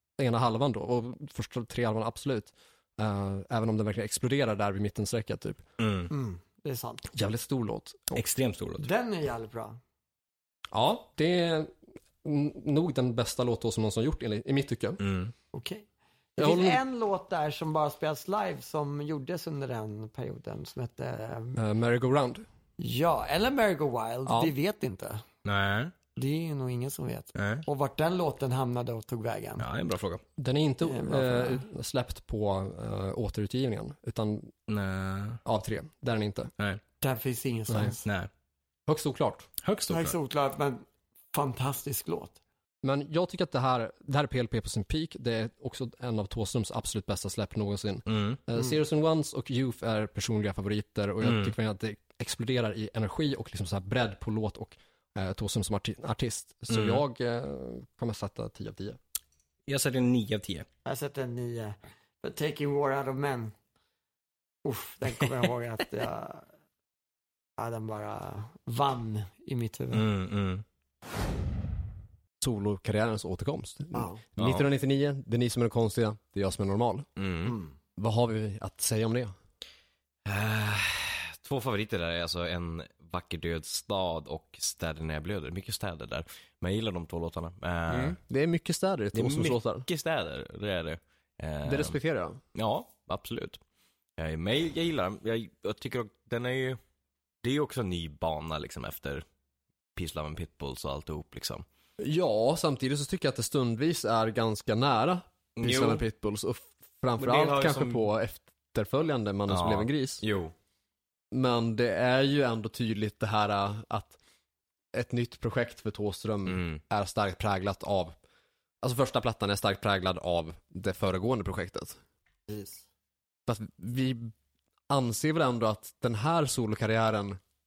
ena halvan då och första tre halvan absolut. Eh, även om den verkligen exploderar där vid mittenstrecket typ. Mm. Mm. Det är sant. Jävligt stor låt. Och- Extremt stor låt. Den är jävligt bra. Ja, det är n- nog den bästa låt då som någon som gjort enligt, i mitt tycke. Mm. Okej. Jag Det finns håller med. en låt där som bara spelas live som gjordes under den perioden som hette, eh, Eh, Merry Go Round. ja, eller Merry-Go-Wild. Ja. Vi vet inte. Nej. Det är ju nog ingen som vet. Nej. Och vart den låten hamnade och tog vägen. Ja, det är en bra fråga. Den är inte Det är en bra fråga. eh, ut- släppt på eh, återutgivningen, utan Nej. av tre. Där är den inte. Nej. Den finns ingenstans. Nej. Högst oklart. Högst Det är oklart. så oklart, men fantastisk låt. Men jag tycker att det här, det här är PLP på sin peak. Det är också en av Thåströms absolut bästa släpp någonsin. Mm. Eh, Zeros and Ones och Youth är personliga favoriter och jag Mm. tycker verkligen att det exploderar i energi och liksom så här bredd på låt och eh, Thåström som arti- artist. Så Mm. jag eh, kommer sätta 10 av 10. Jag sätter en 9 av 10. Jag sätter en nio. eh, För Taking War Out of Men. Uff, den kommer jag ihåg att jag... Ja, den bara vann i mitt huvud. Mm, mm. Solokarriärens återkomst. Wow. 1999, det är ni som är de konstiga, det är jag som är normal. Mm. Mm. Vad har vi att säga om det? Ah, Två favoriter där är alltså En vacker död stad och Städer när jag blöder. Mycket städer där. Men jag gillar de två låtarna. Eh, Mm. Det är mycket städer i Det är Thåströms låtar. Mycket städer, det är det. Eh, Det respekterar jag. Ja, absolut. Eh, Men jag jag gillar den. jag, jag tycker att den är ju, det är ju också en ny bana liksom efter Peace, Love and Pitbulls och alltihop liksom. Ja, samtidigt så tycker jag att det stundvis är ganska nära Jo. Pissarna Pitbulls och Men det har framförallt ju kanske som- på efterföljande Mannen som Ja. blev en gris. Jo. Men det är ju ändå tydligt det här äh, att ett nytt projekt för Thåström Mm. är starkt präglat av, alltså första plattan är starkt präglad av det föregående projektet. Precis. Fast vi anser väl ändå att den här solokarriären,